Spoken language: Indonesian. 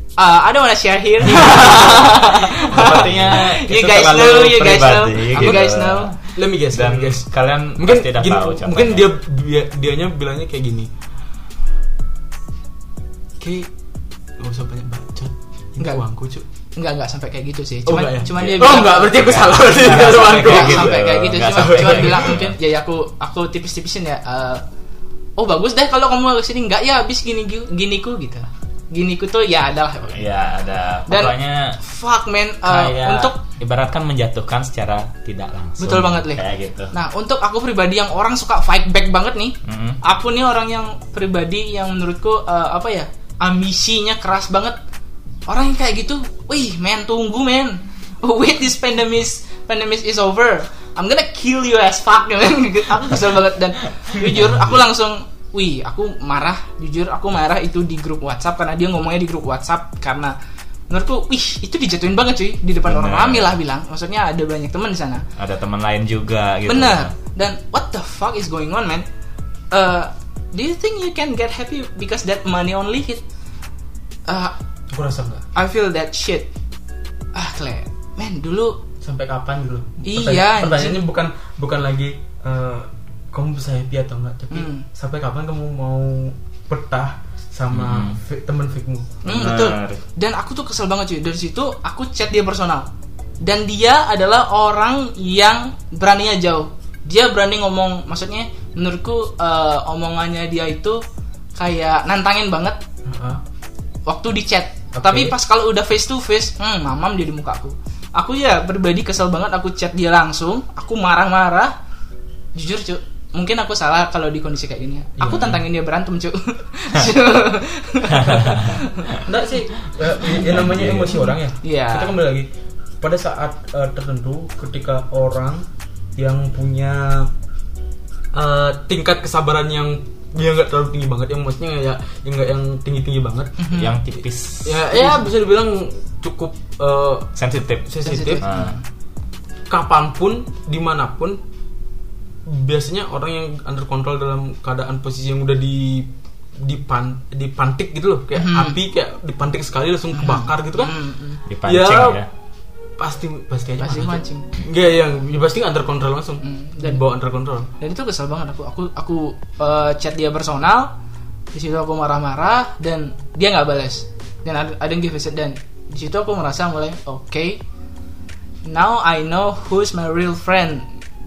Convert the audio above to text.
uh, I don't wanna share here. Sepertinya itu you guys terlalu know, you guys know, pribadi, you gitu. guys know. let me guess dan let me guess kalian mungkin pasti udah gini, tahu contohnya. mungkin dia, dia dianya bilangnya kayak gini Oke gak usah banyak bacot ini Enggak. uangku cuy Enggak enggak sampai kayak gitu sih. Oh, Cuman enggak ya? cuman dia oh bilang enggak berarti aku Enggak. salah berarti Enggak itu sampai uangku enggak gitu. sampai kayak gitu. Enggak Cuman sampai cuman kayak bilang gitu. mungkin ya, ya aku aku tipis-tipisin ya. eh, oh bagus deh kalau kamu ke sini enggak ya habis gini giniku gitu. Giniku tuh ya adalah pokoknya. ya ada Dan- pokoknya Fuck man eh, kayak untuk ibaratkan menjatuhkan secara tidak langsung Betul banget, Le. kayak gitu Nah, untuk aku pribadi yang orang suka fight back banget nih. Mm-mm. Aku nih orang yang pribadi yang menurutku eh, apa ya? Ambisinya keras banget. Orang yang kayak gitu, wih, men tunggu, men. Oh, Wait, this pandemic pandemic is over. I'm gonna kill you as fuck, men. aku kesel banget dan jujur aku langsung wih, aku marah. Jujur aku marah itu di grup WhatsApp karena dia ngomongnya di grup WhatsApp karena menurutku, wih, itu dijatuhin banget cuy di depan orang Bener. ramai lah bilang. Maksudnya ada banyak teman di sana. ada teman lain juga gitu Bener. Dan what the fuck is going on, man? Uh, do you think you can get happy because that money only hit? Uh, aku rasa enggak I feel that shit. Ah, Claire. Man, dulu sampai kapan gitu loh. Iya, Pertanya- anjing. pertanyaannya bukan bukan lagi eh, kamu bisa happy atau enggak tapi Hmm. sampai kapan kamu mau betah sama fi- temen fikmu Hmm, Bener. betul. Dan aku tuh kesel banget cuy. Dari situ aku chat dia personal. Dan dia adalah orang yang beraninya jauh. Dia berani ngomong, maksudnya uh, menurutku eh, omongannya dia itu kayak nantangin banget Heeh. waktu di chat Oke. tapi pas kalau udah face to face hmm mamam dia di muka aku aku ya pribadi kesel banget aku chat dia langsung aku marah-marah jujur cu mungkin aku salah kalau di kondisi kayak gini ya. aku tantangin dia berantem cu Enggak sih, eh, yang namanya emosi orang ya. Iya. Kita kembali lagi pada saat eh, tertentu ketika orang yang punya eh, tingkat kesabaran yang dia nggak terlalu tinggi banget, yang maksudnya ya yang nggak yang tinggi tinggi banget. Mm-hmm. yang tipis Ya, ya Iya. bisa dibilang cukup eh, sensitif sensitif. Sensitif. Ah, Kapanpun, dimanapun, biasanya orang yang under control dalam keadaan posisi yang udah di dipan dipantik gitu loh kayak Hmm. api kayak dipantik sekali langsung kebakar gitu kan dipancing ya, Ya. pasti pasti aja Pasti mancing. Enggak yang ya pasti under control langsung. Hmm, Dan dan- bawa under control. dan itu kesel banget aku aku aku eh, chat dia personal di situ aku marah-marah dan dia nggak balas dan ada, ada yang give a shit. dan di situ aku merasa mulai oke now I know who's my real friend